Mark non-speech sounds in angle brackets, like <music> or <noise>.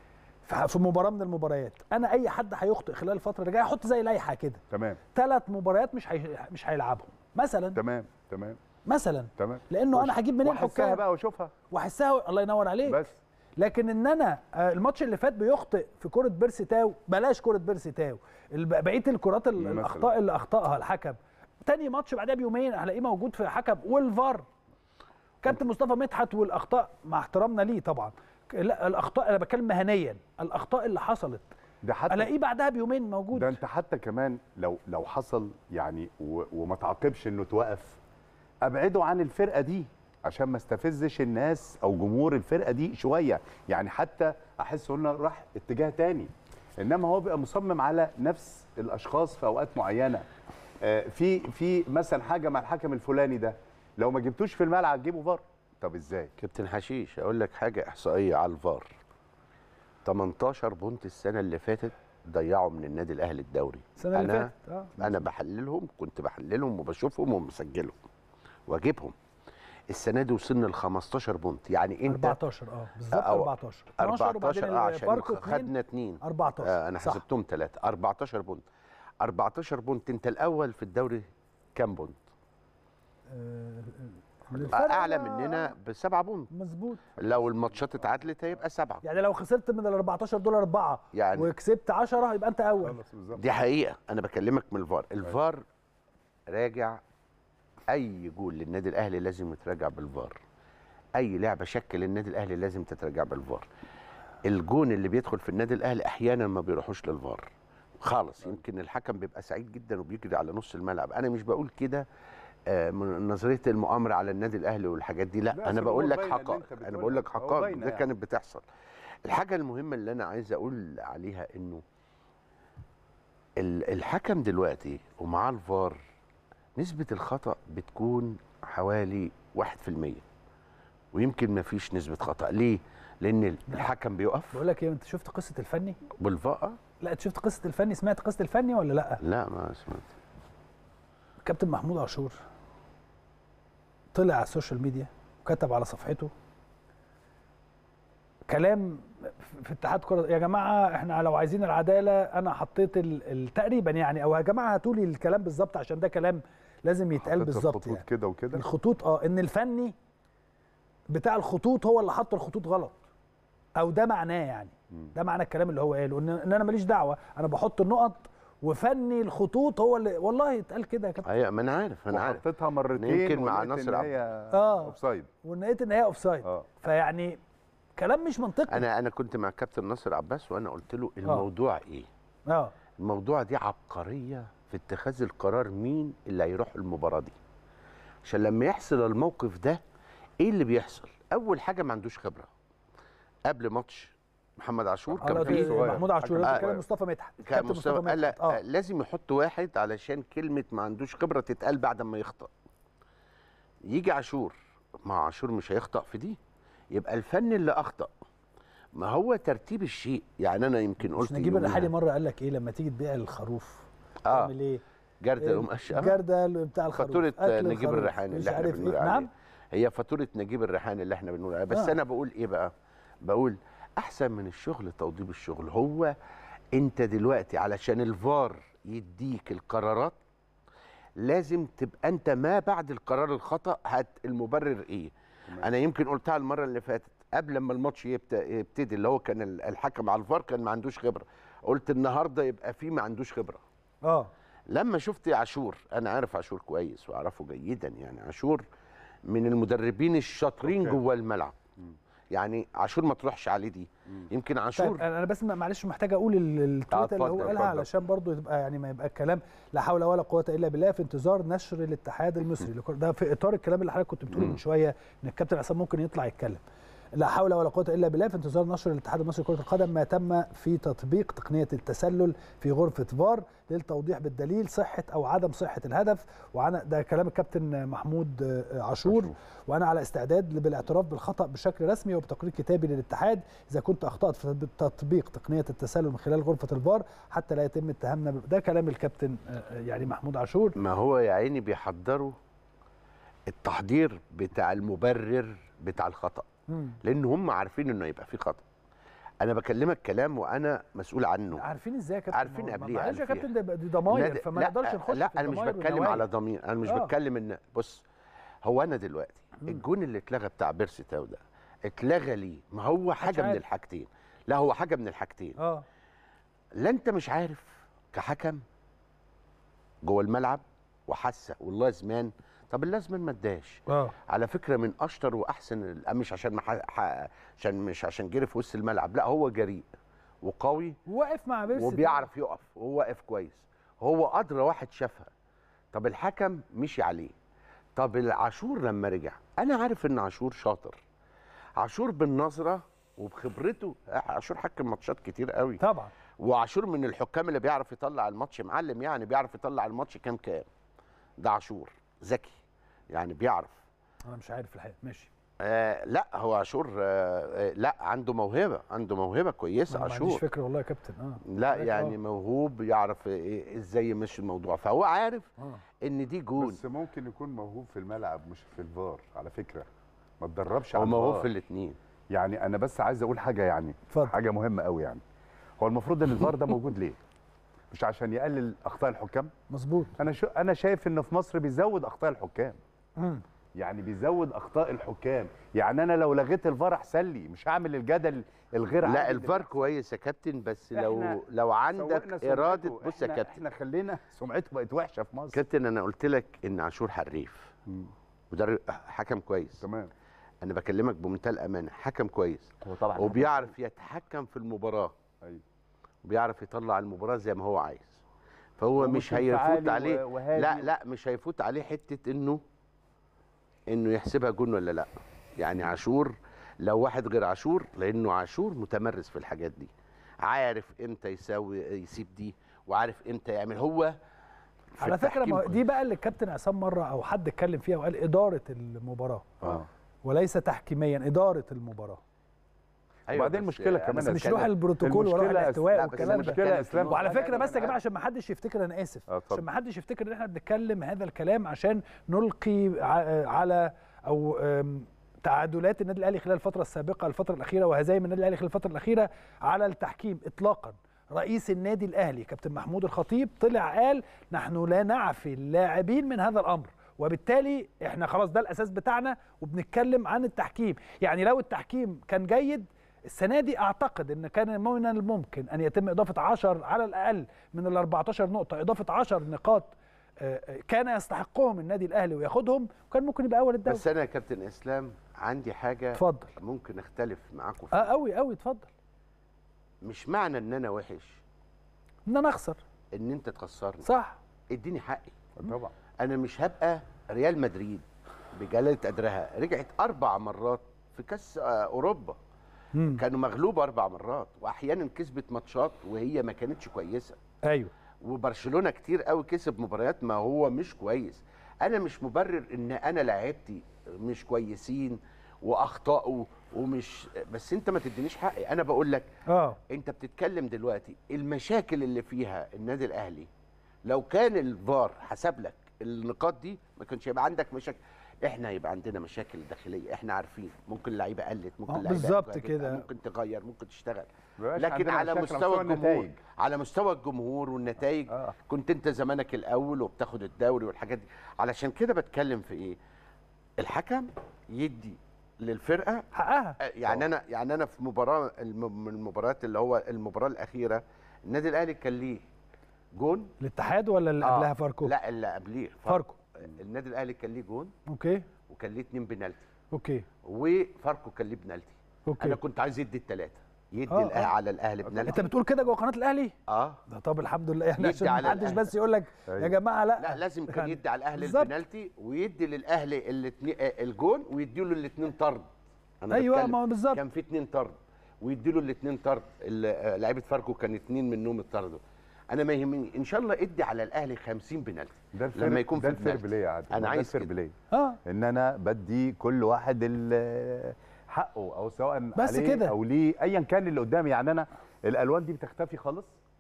في في مباراة من المباريات. أنا أي حد هيخطئ خلال الفترة اللي جاية أحط زي لائحة كده. تمام. ثلاث مباريات مش هي... مش هيلعبهم. مثلا تمام تمام. مثلا. تمام. لأنه أنا هجيب منين وأحسها حكام؟ بقى وأشوفها. وأحسها الله ينور عليك. بس. لكن إن أنا آه، الماتش اللي فات بيخطئ في كرة بيرسي تاو بلاش كرة بيرسي تاو بقية الكرات. الأخطاء اللي أخطأها الحكم. تاني ماتش بعدها بيومين هلاقيه موجود في حكم والفار. كابتن مصطفى مدحت والأخطاء مع احترامنا ليه طبعا. لا الأخطاء أنا بتكلم مهنيا. الأخطاء اللي حصلت. ده حتى الاقيه بعدها بيومين موجود. ده أنت حتى كمان لو لو حصل يعني وما تعاقبش إنه توقف أبعده عن الفرقة دي عشان ما استفزش الناس أو جمهور الفرقة دي شوية. يعني حتى أحس إنه راح اتجاه تاني. إنما هو بيبقى مصمم على نفس الأشخاص في أوقات معينة. آه، في في مثلا حاجة مع الحكم الفلاني ده. لو ما جبتوش في الملعب جيبه فار. طب إزاي؟ كابتن حشيش أقول لك حاجة إحصائية على الفار. 18 بونت السنة اللي فاتت ضيعوا من النادي الأهلي الدوري. السنة اللي أنا فاتت آه. أنا بحللهم كنت بحللهم وبشوفهم ومسجلهم. واجيبهم السنة دي وصلنا ل 15 بونت. يعني انت 14 آه بالظبط أو- 14 12 14 وبعدين آه، عشان خدنا اثنين 14 آه أنا صح. حسبتهم ثلاثة 14 بونت. 14 بونت انت الأول في الدوري كام بونت؟ آه، الفرق أعلى مننا بسبعة بونت. مظبوط. لو الماتشات اتعادلت هيبقى سبعة. يعني لو خسرت من ال 14 دول أربعة يعني وكسبت 10 يبقى أنت أول. بالظبط. دي حقيقة. أنا بكلمك من الفار. الفار راجع أي جول للنادي الأهلي لازم يتراجع بالفار. أي لعبة شكل النادي الأهلي لازم تتراجع بالفار. الجون اللي بيدخل في النادي الأهلي أحيانا ما بيروحوش للفار. خالص يمكن الحكم بيبقى سعيد جدا وبيجري على نص الملعب. أنا مش بقول كده آه، من نظرية المؤامرة على النادي الأهلي والحاجات دي لا, أنا بقول لك حقائق أنا. بقول لك حقائق ده يعني. كانت بتحصل. الحاجة المهمة اللي أنا عايز أقول عليها إنه ال- الحكم دلوقتي ومعاه الفار نسبة الخطأ بتكون حوالي 1% ويمكن ما فيش نسبة خطأ. ليه؟ لأن الحكم بيقف. بقول لك إيه أنت شفت قصة الفني؟ بالفقة لا أنت شفت قصة الفني؟ سمعت قصة الفني ولا لأ؟ لا ما سمعت. كابتن محمود عاشور طلع على السوشيال ميديا وكتب على صفحته كلام في اتحاد كرة. يا جماعة إحنا لو عايزين العدالة أنا حطيت تقريبا يعني أو يا جماعة هاتوا لي الكلام بالظبط عشان ده كلام لازم يتقال بالظبط الخطوط يعني. كده وكده؟ الخطوط آه إن الفني بتاع الخطوط هو اللي حط الخطوط غلط. أو ده معناه يعني. ده معنى الكلام اللي هو قاله إن إن أنا ماليش دعوة أنا بحط النقط وفني الخطوط هو اللي والله اتقال كده يا كابتن. أيوة ما أنا عارف أنا عارف. وحطيتها مرتين يمكن مع ناصر عبد- آه. اوفسايد ولقيت إن هي اوف سايد آه. فيعني كلام مش منطقي. أنا أنا كنت مع كابتن ناصر عباس وأنا قلت له الموضوع إيه؟ آه. الموضوع دي عبقرية. في اتخاذ القرار مين اللي هيروح المباراة دي. عشان لما يحصل الموقف ده إيه اللي بيحصل؟ أول حاجة ما عندوش خبرة. قبل ماتش محمد عاشور آه، كان في صغير. محمود عاشور صغير. كلام مصطفى مدحت. كان قال مدحت. لا لازم يحط واحد علشان كلمة ما عندوش خبرة تتقال بعد ما يخطأ. يجي عاشور. ما عاشور مش هيخطأ في دي. يبقى الفن اللي أخطأ. ما هو ترتيب الشيء. يعني أنا يمكن قلت نجيب الرحالي مرة قال لك إيه؟ لما تيجي تبيع الخروف. آه. تعمل إيه؟ جردل ومقشة جردل بتاع الخروف. فاتورة أكل نجيب. الريحاني اللي إحنا عارف بنقول إيه. عليه. نعم هي فاتورة نجيب الريحاني اللي إحنا بنقول عليها. بس آه. أنا بقول إيه بقى؟ بقول أحسن من الشغل توضيب الشغل هو أنت دلوقتي علشان الفار يديك القرارات لازم تبقى أنت ما بعد القرار الخطأ هت المبرر إيه؟ أنا يمكن قلتها المرة اللي فاتت قبل ما الماتش يبت- يبتدي اللي هو كان ال- الحكم على الفار كان ما عندوش خبرة. قلت النهارده يبقى في ما عندوش خبرة. آه. لما شفت عاشور أنا عارف عاشور كويس وأعرفه جيدا يعني عاشور من المدربين الشاطرين. جوه الملعب. يعني عاشور ما تروحش عليه دي. يمكن عاشور طيب أنا بس معلش محتاج أقول ال- التويتة اللي هو قالها. علشان برضو يبقى يعني ما يبقى الكلام لا حول ولا قوة إلا بالله في انتظار نشر الاتحاد المصري. <laughs> ده في إطار الكلام اللي حضرتك كنت بتقوله من شوية إن الكابتن عصام ممكن يطلع يتكلم. لا حول ولا قوة إلا بالله في انتظار نشر الاتحاد المصري لكرة القدم ما تم في تطبيق تقنية التسلل في غرفة فار للتوضيح بالدليل صحة أو عدم صحة الهدف وأنا ده كلام الكابتن محمود آه، عاشور. وأنا على استعداد بالاعتراف بالخطأ بشكل رسمي وبتقرير كتابي للاتحاد إذا كنت أخطأت في تطبيق تقنية التسلل من خلال غرفة الفار حتى لا يتم اتهامنا ده كلام الكابتن آه، يعني محمود عاشور ما هو يا عيني بيحضروا التحضير بتاع المبرر بتاع الخطأ مم. لأن هم عارفين إنه يبقى في خطأ. أنا بكلمك كلام وأنا مسؤول عنه. عارفين إزاي يا كابتن؟ عارفين قبليه، معلش يا كابتن. ده- دي ضماير فما لا، نقدرش نخش لا أنا مش بتكلم. على ضمير أنا مش آه. بتكلم إن بص هو أنا دلوقتي الجون اللي اتلغى بتاع بيرسي تاو ده اتلغى ليه؟ ما هو حاجة من. الحاجتين. لا هو حاجة من الحاجتين. آه. لا أنت مش عارف. كحكم جوه الملعب وحاسة والله زمان طب اللازمان ما اداش آه. على فكرة من أشطر وأحسن مش عشان. عشان مش عشان جري في وسط الملعب لا هو جريء وقوي واقف مع بيرسي وبيعرف يقف وهو واقف كويس. هو أدرى واحد شافها. طب الحكم مشي عليه. طب العاشور لما رجع أنا عارف إن عاشور شاطر. عاشور بالنظرة وبخبرته عاشور حكم ماتشات كتير قوي. طبعا. وعاشور من الحكام اللي بيعرف يطلع الماتش معلم يعني بيعرف يطلع الماتش كام كام. ده عاشور. ذكي يعني بيعرف. أنا مش عارف الحقيقة. ماشي. آه لا هو عاشور آه آه لا عنده موهبة عنده موهبة كويسة أنا ما عنديش عاشور فكرة والله يا كابتن. آه. لا يعني آه. موهوب يعرف إيه إزاي يمشي الموضوع. فهو عارف آه. إن دي جون. بس ممكن يكون موهوب في الملعب مش في الفار على فكرة. ما اتدربش هو على موهوب الفار. في الاثنين يعني أنا بس عايز أقول حاجة يعني اتفضل. حاجة مهمة قوي يعني. هو المفروض إن الفار ده موجود ليه؟ مش عشان يقلل أخطاء الحكام؟ مظبوط. أنا شو أنا شايف انه في مصر بيزود أخطاء الحكام. يعني بيزود أخطاء الحكام. يعني أنا لو لغيت الفار احسن لي مش هعمل الجدل الغير لا الفار كويس يا كابتن بس لو لو عندك. إرادة بص يا كابتن. إحنا خلينا سمعته بقت وحشة في مصر. كابتن أنا قلت لك إن عاشور حريف. مدرب حكم كويس. تمام. أنا بكلمك بمنتهى الأمانة حكم كويس. هو طبعا وبيعرف يتحكم في المباراة. أيوة. وبيعرف يطلع المباراة زي ما هو عايز. فهو مش هيفوت عليه. لا لا مش هيفوت عليه حتة إنه إنه يحسبها جون ولا لأ. يعني عاشور لو واحد غير عاشور لأنه عاشور متمرس في الحاجات دي. عارف إمتى يساوي يسيب دي وعارف إمتى يعمل. هو في على فكرة ما. دي بقى اللي الكابتن عصام مرة أو حد اتكلم فيها وقال إدارة المباراة. آه. وليس تحكيميا إدارة المباراة. وبعدين بس المشكلة أنا كمان بس مش روح البروتوكول وروح الاحتواء والكلام ده اسلام وعلى فكرة بس يا جماعة. عشان ما حدش يفتكر أنا آسف آه،. عشان ما حدش يفتكر إن إحنا بنتكلم هذا الكلام عشان نلقي على أو تعادلات النادي الأهلي خلال الفترة السابقة الفترة الأخيرة وهزايم النادي الأهلي خلال الفترة الأخيرة على التحكيم اطلاقا رئيس النادي الأهلي كابتن محمود الخطيب طلع قال نحن لا نعفي اللاعبين من هذا الأمر وبالتالي إحنا خلاص ده الأساس بتاعنا وبنتكلم عن التحكيم يعني لو التحكيم كان جيد السنة دي أعتقد إن كان من الممكن أن يتم إضافة 10 على الأقل من ال 14 نقطة إضافة 10 نقاط آه، آه، كان يستحقهم النادي الأهلي وياخدهم وكان ممكن يبقى أول الدوري. بس أنا يا كابتن إسلام عندي حاجة اتفضل. ممكن أختلف معاكم آه فيها قوي قوي اتفضل. مش معنى إن أنا وحش. إن أنا أخسر. إن أنت تخسرني. صح. إديني حقي. طبعا. أنا مش هبقى ريال مدريد بجلالة قدرها. رجعت أربع مرات في كأس آه، أوروبا. مم. كانوا مغلوبه أربع مرات واحيانا كسبت ماتشات وهي ما كانتش كويسة. أيوه. وبرشلونة كتير قوي كسب مباريات ما هو مش كويس. أنا مش مبرر إن أنا لعيبتي مش كويسين وأخطأوا ومش بس أنت ما تدينيش حقي. أنا بقول لك آه. أنت بتتكلم دلوقتي المشاكل اللي فيها النادي الأهلي لو كان الفار حسب لك النقاط دي ما كانش يبقى عندك مشاكل. إحنا هيبقى عندنا مشاكل داخلية إحنا عارفين. ممكن اللعيبة قلت ممكن آه، اللعيبة بالظبط كده. ممكن تغير ممكن تشتغل. لكن على مستوى الجمهور. على مستوى الجمهور والنتائج آه. كنت أنت زمانك الأول وبتاخد الدوري والحاجات دي. علشان كده بتكلم في إيه؟ الحكم يدي للفرقة حقها. يعني أنا يعني أنا في مباراة الم- من المباريات اللي هو المباراة الأخيرة النادي الأهلي كان ليه جون. الاتحاد ولا اللي آه، قبلها فاركو؟ لا اللي قبليه فاركو. النادي الأهلي كان ليه جون أوكي. وكان ليه اتنين بنالتي. أوكي. وفاركو كان ليه بنالتي. أوكي. أنا كنت عايز يدي الثلاثه يدي آه، آه. على الأهلي أنت بنالتي بتقول كده جوه قناة الأهلي؟ آه. ده طب الحمد لله. يعني يدي عشان ما على حدش. بس يقول لك يا أيوة. جماعة لا. لا لازم كان يعني يدي على الأهلي. البنالتي ويدي للأهلي الاتنين آه، الجون ويدي له الاثنين طرد. أنا أيوه. ما هو بالظبط. كان في اثنين طرد. ويدي له الاثنين طرد آه، لعيبة فاركو كان اثنين منهم اتطردوا. أنا ما يهمني. إن شاء الله إدي على الأهلي 50 بنالتي. ده الفير لما يكون ده في الفير. بلاي يا ده عايز الفير. بلاي. آه. إن أنا بدي كل واحد حقه أو سواء بس عليه كده. أو ليه ايا كان اللي قدامي. يعني أنا الألوان دي بتختفي خالص؟